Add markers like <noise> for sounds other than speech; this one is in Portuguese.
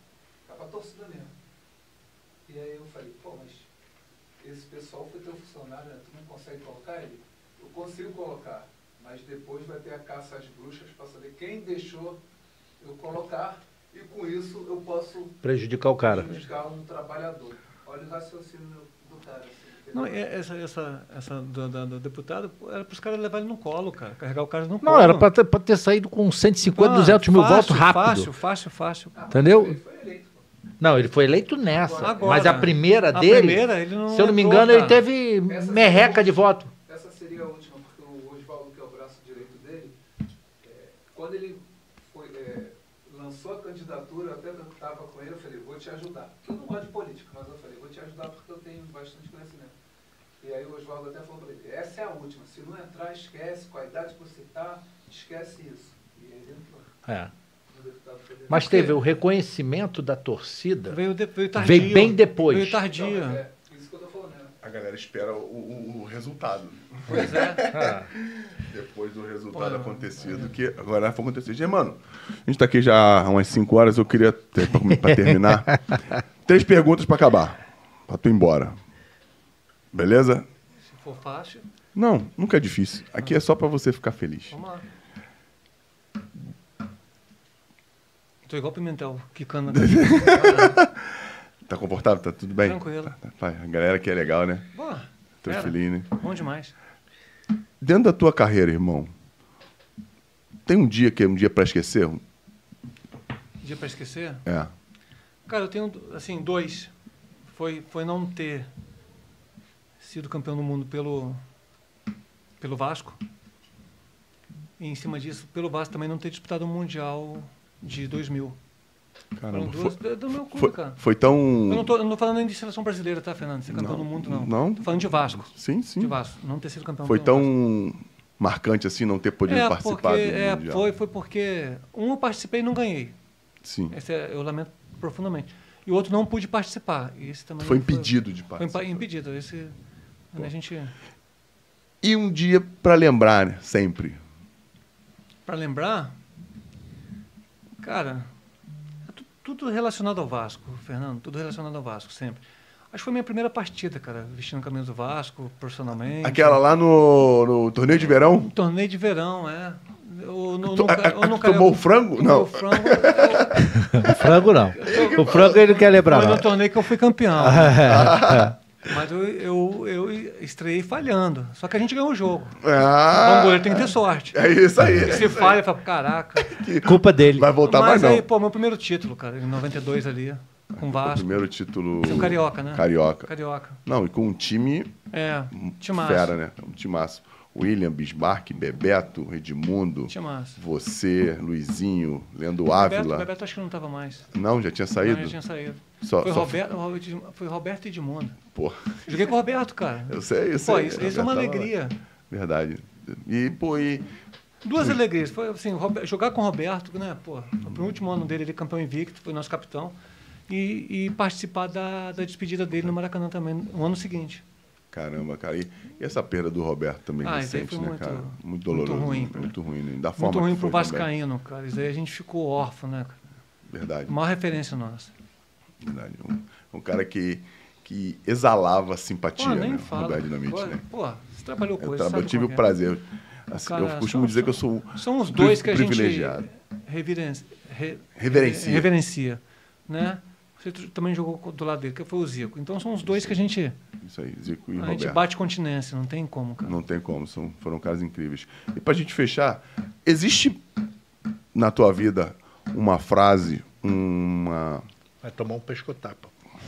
a torcida mesmo. E aí eu falei, pô, mas esse pessoal foi teu funcionário, né? tu não consegue colocar ele? Eu consigo colocar, mas depois vai ter a caça às bruxas para saber quem deixou eu colocar e com isso eu posso Prejudicar o cara. prejudicar um trabalhador. Olha o raciocínio do cara. Assim, Não, essa, essa, essa do, da- do deputado era para os caras levarem no colo, cara. Carregar o cara no colo. Não, era pra ter, pra ter saído com 150, Ah, 200 mil fácil, votos rápido. Fácil, fácil, fácil. Ah, entendeu? Ele foi eleito. Não, ele foi eleito nessa. Agora, mas a primeira a dele, primeira, ele não se eu não me engano, ele cara. teve Essa merreca de voto. Essa seria a última, porque o Oswaldo, que é o braço direito dele, é, quando ele foi, é, lançou a candidatura, eu até estava com ele, eu falei, vou te ajudar. Porque eu não gosto de política, mas eu falei, vou te ajudar porque eu tenho bastante conhecimento. E aí o Oswaldo até falou para ele, essa é a última, se não entrar, esquece, com a idade que você está, esquece isso. E ele entrou É. no deputado federal. Mas teve o reconhecimento da torcida. Veio, de, veio tardio. Veio bem depois. Veio Então, tardio. mas é isso que eu tô falando, né? A galera espera o, o- o resultado. Pois é. Ah, <laughs> Depois do resultado Pô, acontecido. Que agora foi acontecer. Mano, a gente tá aqui já há umas 5 horas. Eu queria, pra, terminar, <laughs> três perguntas pra acabar. Pra tu ir embora. Beleza? Se for fácil, Não, nunca é difícil. Aqui é só pra você ficar feliz. vamos lá. Tô igual Pimentel, quicando na <laughs> Tá confortável? Tá tudo bem? Tranquilo. Tá, tá. A galera aqui é legal, né? Boa. Teu filhinho, né? Bom demais. Dentro da tua carreira, irmão, tem um dia que é um dia pra esquecer? Dia pra esquecer? É. Cara, eu tenho, assim, dois. Foi, foi não ter sido campeão do mundo pelo, pelo Vasco. E, em cima disso, pelo Vasco também não ter disputado o Mundial de 2000. Foram Caramba. duas Foi, do- do meu clube, foi, cara. foi tão. Eu não tô, eu não tô falando nem de seleção brasileira, tá, Fernando? Ser campeão Não, do mundo, não. não. Tô falando de Vasco. Sim, De sim. Vasco. Não ter sido campeão Foi Vasco. tão marcante assim não ter podido é, participar porque, do é, Mundial. foi, foi porque um eu participei e não ganhei. Sim. Esse é- eu lamento profundamente. E o outro não pude participar. E esse também Foi impedido de Foi participar. impa- impedido. Esse a gente E um dia pra lembrar, né? Sempre. para lembrar, cara, tudo relacionado ao Vasco, Fernando, tudo relacionado ao Vasco, sempre. Acho que foi minha primeira partida, cara, vestindo a camisa do Vasco, profissionalmente. Aquela lá no, no torneio de verão? Um torneio de verão, é. Eu, a- a- tu tomou o frango? Não. o frango. eu- <laughs> O frango não. O frango ele não quer lembrar. Foi no torneio que eu fui campeão. <laughs> Mas eu, eu, eu estreiei falhando. Só que a gente ganhou o jogo. Então, o Ah, goleiro tem que ter sorte. é isso aí. Porque se falha, fala, caraca. Culpa dele. Vai voltar Mas mais aí, não. pô, meu primeiro título, cara, em 92 ali, com o Vasco. Primeiro título... Foi um carioca, né? Carioca. Carioca. Não, e com um time É, timaço. fera, né? Um timaço. William, Bismarck, Bebeto, Edmundo, Timaço. você, Luizinho, Leandro Bebeto, Ávila. Bebeto acho que não estava mais. Não, já tinha Não, saído? já tinha saído. Só- foi, só- Roberto, foi Roberto Edmundo. Pô, Joguei com o Roberto, cara. eu sei, eu Pô, sei. isso, isso é uma alegria. Verdade. E, pô, e... Duas alegrias. Foi assim, jogar com o Roberto, né? Pô, no último ano dele, ele campeão invicto, foi nosso capitão. E, e participar da, da despedida dele no Maracanã também, no ano seguinte. Caramba, cara. E, e essa perda do Roberto também Ah, recente, foi né, muito- cara? Muito muito doloroso. ruim, Muito ruim, né? Da Muito forma ruim que pro foi também. Vascaíno, cara. Isso aí a gente ficou órfão, né? cara? Verdade. Maior referência nossa. Verdade. Um, um cara que, que exalava simpatia, Pô, né? Dinamite, Pô, né? Pô, você trabalhou com Eu, isso. tra- eu tive o é. prazer. Assim, Cara, eu costumo são- dizer que eu sou São os dois que a gente privilegiado. reveren- re- Reverencia. reverencia, né? Você também jogou do lado dele, que foi o Zico. Então são os dois que a gente, Isso aí, Zico e a gente Roberto. bate continência, não tem como, cara. Não tem como, são, foram casos incríveis. E pra gente fechar, existe na tua vida uma frase, uma. Vai tomar um pescotapa.